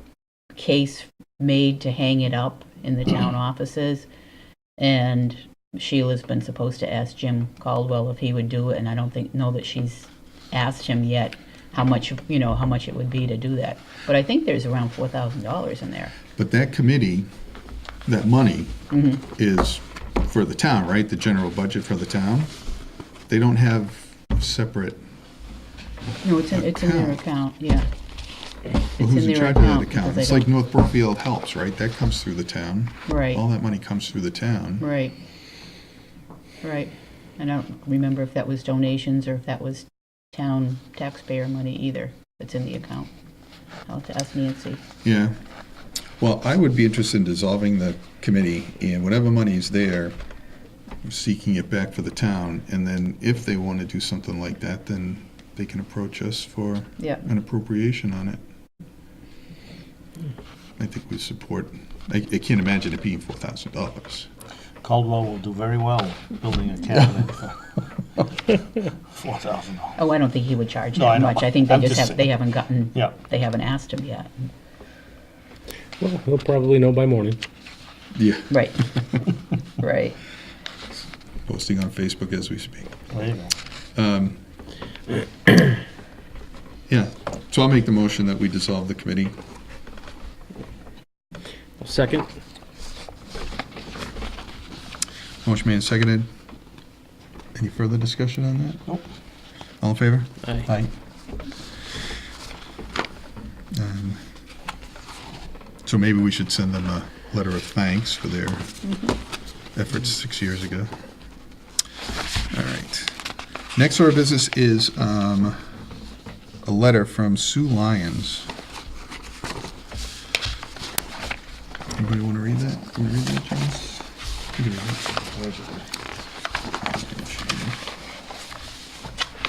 case made to hang it up in the town offices. And Sheila's been supposed to ask Jim Caldwell if he would do it, and I don't think, know that she's asked him yet how much, you know, how much it would be to do that. But I think there's around four thousand dollars in there. But that committee, that money Mm-hmm. is for the town, right? The general budget for the town? They don't have separate, No, it's in, it's in their account, yeah. well, who's in in their charge of that account, because account? they It's like North Brookfield Helps, right? That comes through the town. Right. All that money comes through the town. Right. Right. And I don't remember if that was donations or if that was town taxpayer money either that's in the account. I'll have to ask Nancy. Yeah. Well, I would be interested in dissolving the committee and whatever money is there, seeking it back for the town. And then if they want to do something like that, then they can approach us for Yeah. an appropriation on it. I think we support, I, I can't imagine it being four thousand dollars. Caldwell will do very well building a cabinet for four thousand dollars. Oh, I don't think he would charge No, I that know. much. I think they I'm just just have, they haven't gotten, Yeah. they haven't asked him yet. Well, he'll probably know by morning. Yeah, Right. Right. posting on Facebook as we speak. There you go. Yeah, so I'll make the motion that we dissolve the committee. Second? Motion made and seconded. Any further discussion on that? Nope. All in favor? Aye. Um, So maybe we should send them a letter of thanks for their efforts six years ago. All right. Next order of business is um, a letter from Sue Lyons. Anybody want to read that? Want to read that, James? You can read it.